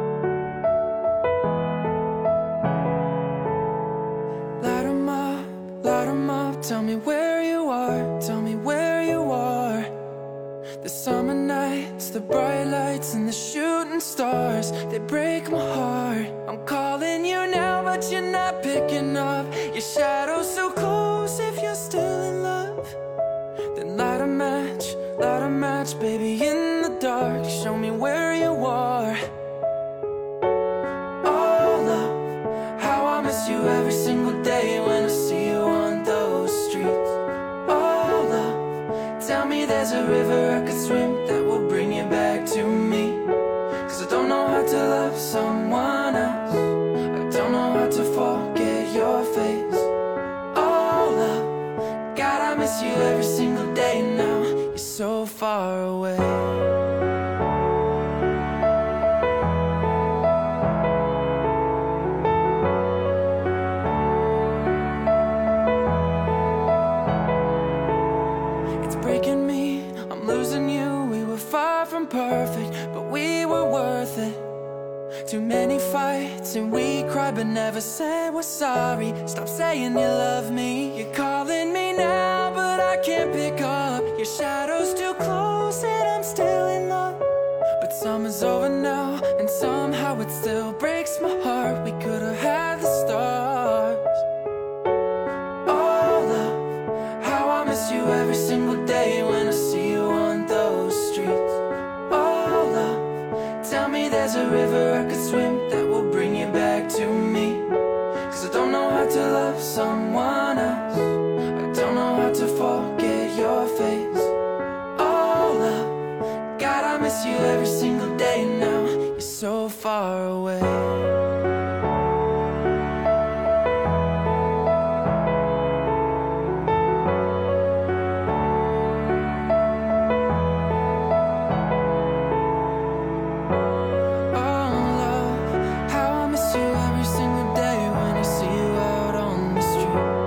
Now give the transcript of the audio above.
Light 'em up, light 'em up, tell me where you are, tell me where you are. The summer nights, the bright lights, and the shooting stars, they break my heart. I'm calling you now, but you're not picking up. Your shadow's so close if you're still in love. Then light a match, light a match, baby, in the dark. Show me where you are. Oh, love. How I miss you every single day when I see you on those streets. Oh, love, tell me there's a river I could swim that will bring you back to me. Cause I don't know how to love someone else. I don't know how to forget your face. Oh, love, God, I miss you every single day now. You're so far away. It's breaking me, I'm losing you. We were far from perfect, but we were worth it. To Too many fights and we cried but never said we're sorry. Stop saying you love me. You're calling me now, but I can't pick up. Your shadow's too close and I'm still in love. But summer's over now, and somehow it still breaks my heart. We could have had the stars. Oh, love, how I miss you every single day when I see you on those streets. Oh, love, tell me there's a river I could swim that will bring you back to me. Cause I don't know how to love someone else, I don't know how to forget your face. Oh, love. God, I miss you every single day now. You're so far away. Oh, Oh, Oh,